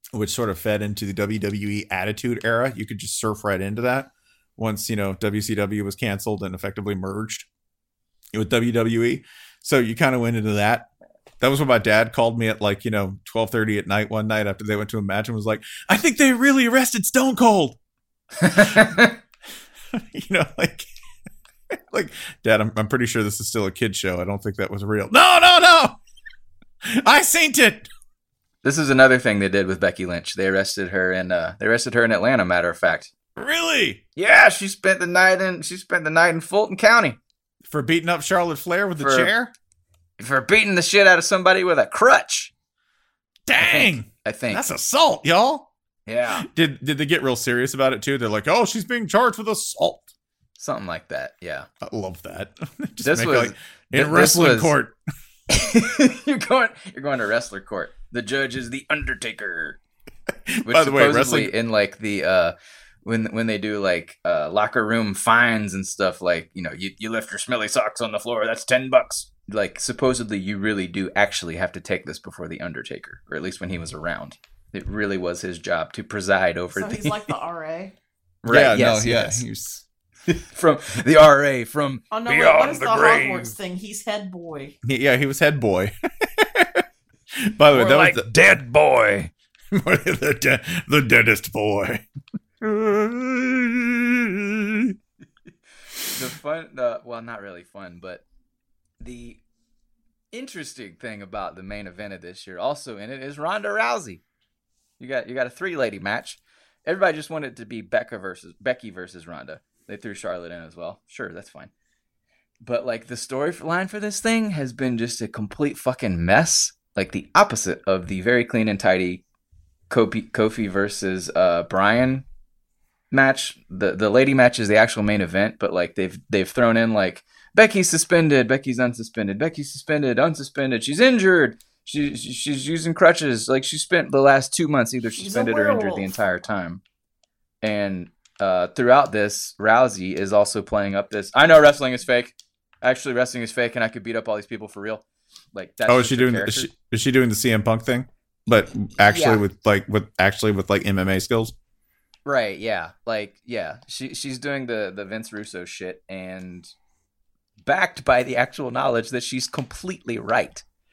Which sort of fed into the WWE Attitude era. You could just surf right into that once you know WCW was canceled and effectively merged with WWE. So you kind of went into that. That was when my dad called me at like you know twelve thirty at night one night after they went to a match and was like, "I think they really arrested Stone Cold." you know, like, like, Dad, I'm I'm pretty sure this is still a kid show. I don't think that was real. No, no, no. I seen it. This is another thing they did with Becky Lynch. They arrested her in uh they arrested her in Atlanta, matter of fact. Really? Yeah, she spent the night in she spent the night in Fulton County For beating up Charlotte Flair with the For- chair? for beating the shit out of somebody with a crutch. Dang. I think. That's assault, y'all. yeah. Did did they get real serious about it too? They're like, "Oh, she's being charged with assault." Something like that. Yeah. I love that. Just This was- like, in th- this wrestling was- court. you're going you're going to wrestler court. The judge is the Undertaker. Which By the way, supposedly wrestling- in like the uh when when they do like uh locker room fines and stuff like, you know, you, you left your smelly socks on the floor, that's ten bucks. Like supposedly you really do actually have to take this before the Undertaker, or at least when he was around. It really was his job to preside over So the he's like the RA. Right, yeah, yes, no, yeah. yes. he was- from the RA from Oh no, wait, beyond what is the the, grave. Hogwarts thing? He's head boy. he- yeah, he was head boy. By the way, More that like was the, dead boy. the, de- the deadest boy. the fun the well not really fun but the interesting thing about the main event of this year also in it is Ronda Rousey. You got you got a three lady match. Everybody just wanted it to be Becca versus Becky versus Ronda. They threw Charlotte in as well. Sure that's fine. But like the storyline for this thing has been just a complete fucking mess like the opposite of the very clean and tidy Kofi, Kofi versus uh Bryan match. The the lady match is the actual main event, but like they've they've thrown in like Becky's suspended, Becky's unsuspended, Becky's suspended, unsuspended, she's injured. She, she she's using crutches. Like she spent the last two months either She's suspended or injured the entire time. And uh, throughout this, Rousey is also playing up this. I know wrestling is fake. Actually, wrestling is fake, and I could beat up all these people for real. Like that's oh, is she doing? Is she, is she doing the CM Punk thing? But actually, Yeah. with like with actually with like MMA skills. Right, yeah. Like, yeah. She she's doing the the Vince Russo shit and backed by the actual knowledge that she's completely right.